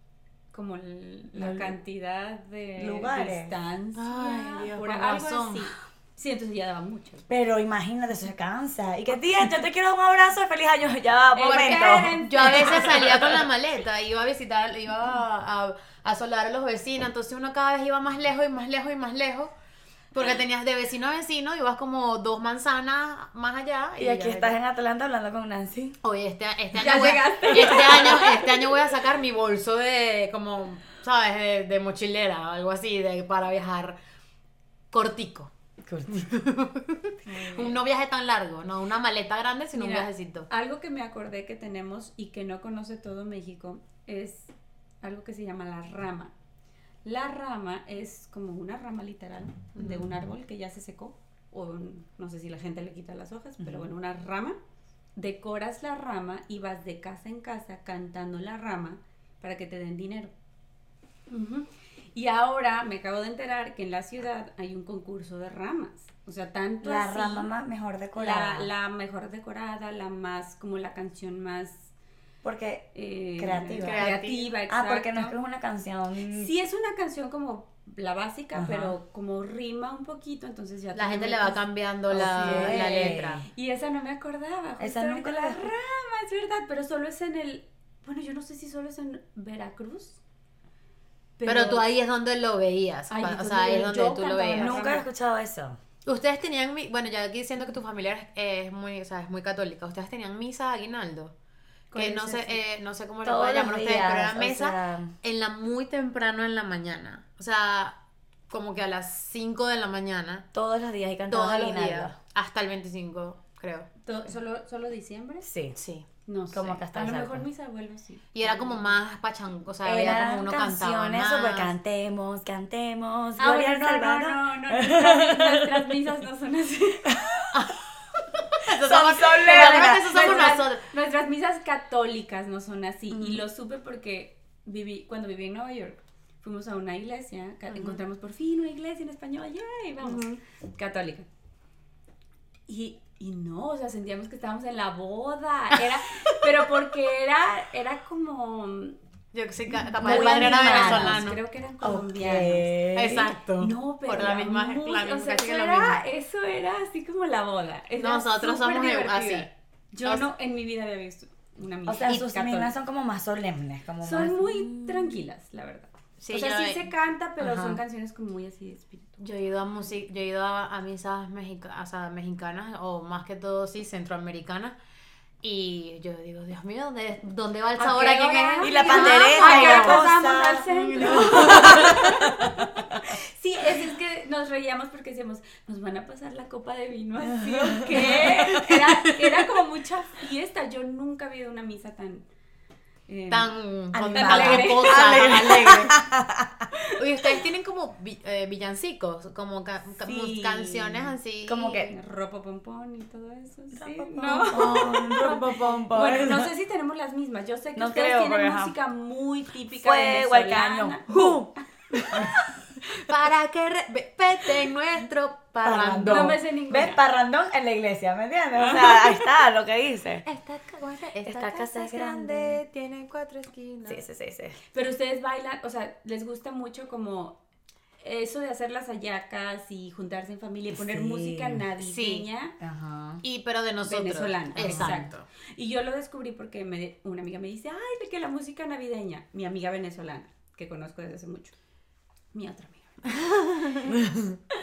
como el- la Lu- cantidad de Lugares. distancia, Ay, Dios, por con algo razón. así. Sí, entonces ya daba mucho. Pero imagínate, eso se cansa. Y que tía, yo te quiero dar un abrazo de feliz año. Ya va, Eh, momento. Karen. Yo a veces salía con la maleta, iba a visitar, iba a, a, a soldar a los vecinos, entonces uno cada vez iba más lejos y más lejos y más lejos. Porque tenías de vecino a vecino, ibas como dos manzanas más allá. Y aquí ya estás era. en Atlanta hablando con Nancy. Oye, este, este Ya año voy, a- llegaste. este año, este año voy a sacar mi bolso de, como, ¿sabes? De, de mochilera o algo así, de, para viajar cortico. Un no viaje tan largo, no una maleta grande, sino Mira, un viajecito. Ah, Algo que me acordé que tenemos y que no conoce todo México es algo que se llama la rama. La rama es como una rama literal de un árbol que ya se secó, o un- no sé si la gente le quita las hojas, pero bueno, una rama. Decoras la rama y vas de casa en casa cantando la rama para que te den dinero. Ujú. Y ahora me acabo de enterar que en la ciudad hay un concurso de ramas. O sea, tanto La así- rama más mejor la, decorada. la mejor decorada, la más, como la canción más Porque. eh, Creativa. creativa, Ah, porque no es que exacto. es una canción. Sí, es una canción como la básica, Ajá. pero como rima un poquito, entonces ya La te gente le metes. va cambiando Así la, es. la letra. Y esa no me acordaba. Esa Esa nunca nunca la- la rama, es verdad, pero solo es en el. Bueno, yo no sé si solo es en Veracruz. Pero, tú ahí es donde lo veías. Ahí pa- es o donde sea, ahí es yo donde tú lo cantaba, veías. no. Nunca he escuchado eso. Ustedes tenían. mi- Bueno, ya aquí siento que tu familia es, es muy, o sea, es muy católica. Ustedes tenían misa de aguinaldo. ¿Cuál Que es no sé, esa? eh, no sé cómo lo Todos pueden llamar los ustedes, pero era días, o mesa sea- en la muy temprano en la mañana. O sea, como que a las 5 de la mañana. Todos los días y cantando Todos los aguinaldo. días. Hasta el 25, creo. To- ¿Solo, ¿Solo diciembre? Sí. Sí. No sé. Como que hasta A lo el mejor sábado. mis abuelos sí. Y era como más pachango. O sea, era como Eran uno cantaba. canciones súper Más. cantemos, cantemos, Ah, gloria bueno, al no, no, Salvador. no, no, nuestras, nuestras misas no son así. Son Eso somos- solemnes. realmente eso somos nuestras, nosotros. nuestras misas católicas no son así. Y lo supe porque viví, cuando viví en Nueva York, fuimos a una iglesia, ca- encontramos por fin una iglesia en español, ¡yay! Vamos, católica. Y, y no, o sea, sentíamos que estábamos en la boda. Era, pero porque era, era como. Yo que sé, ca- capaz Muy el padre era animados, venezolano. Creo que eran Ok. colombianos. Exacto. No, pero Por la era misma, muy- la misma- o sea, casi que eso lo era, mismo. eso era así como la boda. Era Nosotros súper somos divertida. así. Yo O sea- no en mi vida había visto una misa. O sea, Y sus católica. mismas son como más solemnes, como más... son muy tranquilas, la verdad. Sí, o sea, yo- sí se canta, pero Ajá. son canciones como muy así de espíritu. Yo he ido a musi- yo he ido a, a misas mexica- o sea, mexicanas o más que todo sí centroamericanas y yo digo, Dios mío, ¿dónde, dónde va el ¿A sabor qué aquí? hora? que- Y la Ah, pandereta ¿a y qué la hora cosa. pasamos al cosa. centro? sí, es, es que nos reíamos porque decíamos, nos van a pasar la copa de vino así o qué. Era, era como mucha fiesta. Yo nunca había ido a una misa tan. eh, Tan contenta, Animada. tan pomposa, tan alegre. Oye, ustedes tienen como vi- eh, villancicos, como ca- ca- Sí. mus- canciones así. Como que- ropa pompón y todo eso. Sí, no. No. Bueno, no sé si tenemos las mismas. Yo sé que No ustedes creo, porque, tienen ajá. música muy típica Fue venezolana. Huaycaño. ¡Ju! Para que respeten nuestro parrandón. No me sé ninguna. ¿Ves? Parrandón en la iglesia, ¿me entiendes? O sea, ahí está lo que dice. Esta, ca- ¿cómo era? Esta Esta casa es grande. tiene cuatro esquinas. Sí, sí, sí, sí. Pero ustedes bailan, o sea, les gusta mucho como eso de hacer las hallacas y juntarse en familia y poner Sí. música navideña Ajá. Y pero de nosotros. venezolana. Exacto. Y yo lo descubrí porque me- una amiga me dice, ay, de que la música navideña, mi amiga venezolana, que conozco desde hace mucho, mi otra amiga.